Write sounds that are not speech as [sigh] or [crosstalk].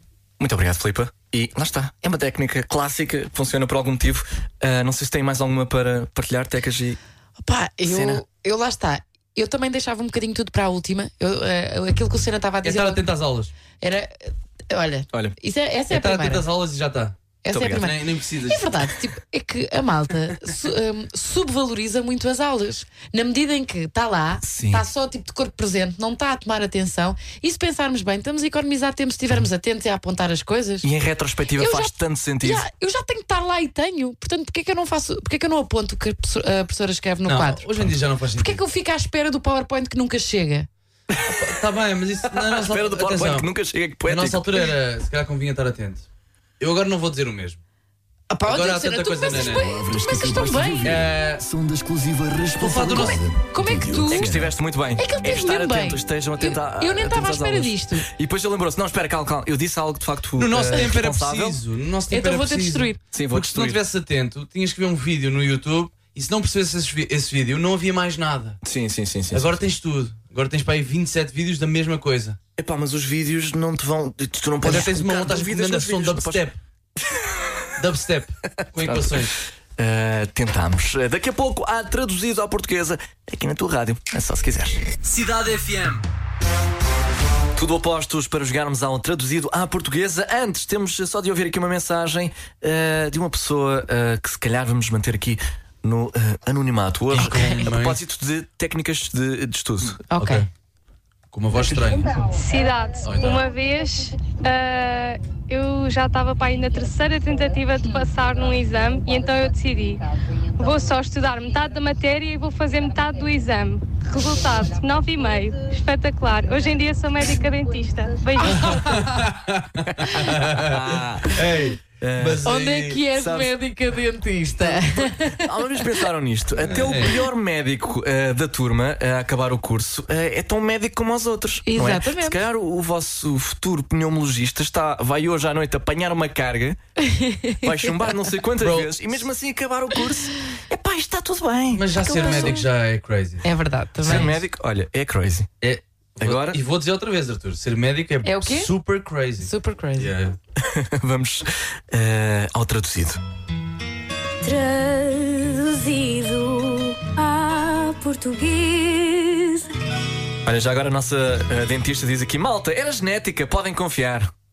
Muito obrigado, Filipa. E lá está. É uma técnica clássica, funciona por algum motivo. Ah, não sei se tem mais alguma para partilhar, Tecas e. Pá, Cena. eu, eu lá está. Eu também deixava um bocadinho tudo para a última. Eu, eh, aquilo que o Senna estava a É dizer Então estar atento às aulas. era. eh, Olha, Olha. isso é- essa é, a é estar atento primeira. às aulas e já está. Essa é a primeira. Nem, nem precisas. É verdade, tipo, é que a malta su- hum, subvaloriza muito as aulas. Na medida em que está lá, está só tipo de corpo presente, não está a tomar atenção. E se pensarmos bem, estamos a economizar tempo se estivermos atentos e a apontar as coisas. E em retrospectiva Eu faz já- tanto sentido. Já- eu já tenho que estar lá e tenho. Portanto, porquê que eu não faço, porquê que eu não aponto o que a perso- a professora escreve no Não, quadro? hoje em dia já não faz sentido. Porquê que eu fico à espera do PowerPoint que nunca chega? Está tá bem, mas [laughs] isso na nossa Espera do PowerPoint atenção, que nunca chega, que Na poético. nossa altura era, se calhar convinha estar atento. Eu agora não vou dizer o mesmo. Ah, Pá, agora olha, Sena, tu começas na- bem, tu começas tão É. bem. São da exclusiva Eh, do responsabilidade. Como é que tu. É que estiveste muito bem. É que ele teve estar mesmo atento, bem. estejam atentos à- eu atentos nem estava à às espera aulas. disto. E depois ele lembrou-se: não, espera, calma, calma. Eu disse algo de facto. No nosso eh, tempo era responsável. preciso. No nosso tempo Então era vou-te preciso. destruir. Sim, vou Porque se não destruir. estivesse atento, tinhas que ver um vídeo no YouTube e se não percebesse esse, vi- esse vídeo, não havia mais nada. Sim, sim, sim. sim Agora tens tudo. Agora tens para aí 27 vídeos da mesma coisa. Epá, mas os vídeos não te vão. Tu não podes. Agora tens uma colocar montagem de dúvidas nos recomendação vídeos, não podes- Tá. dubstep. dubstep. Com Pronto. equações. Ah, tentámos. Ah, Daqui a pouco há traduzido à portuguesa aqui na tua rádio. É só se quiseres. Cidade FM. Tudo opostos para jogarmos ao traduzido à portuguesa. Antes, temos só de ouvir aqui uma mensagem eh, de uma pessoa eh, que se calhar vamos manter aqui no eh, anonimato hoje, a propósito de técnicas de, de estudo. Ok. Com uma voz estranha. Cidade. Ou então- Uma vez ah, eu já estava para aí na terceira tentativa de passar num exame e então eu decidi: vou só estudar metade da matéria e vou fazer metade do exame. Resultado: 9,5. Espetacular. Hoje em dia sou médica dentista. Beijinhos. Ei, mas Onde aí, é que és sabes- médica dentista? Alguma vez pensaram nisto? Até o pior médico eh, da turma a acabar o curso eh, é tão médico como os outros. não é? Exatamente. Se calhar o, o vosso futuro pneumologista está, vai hoje à noite apanhar uma [laughs] carga, vai chumbar não sei quantas Bro. vezes e mesmo assim acabar o curso. Epá, está tudo bem. Mas já ser médico já é crazy. [laughs] É verdade, também. Ser médico, olha, é crazy. É. Agora? E vou dizer outra vez, Arthur: ser médico é, É o quê? super crazy. Super crazy. Vamos eh, ao traduzido. Traduzido a português. Olha, já agora a nossa eh, dentista diz aqui: malta, era genética, podem confiar.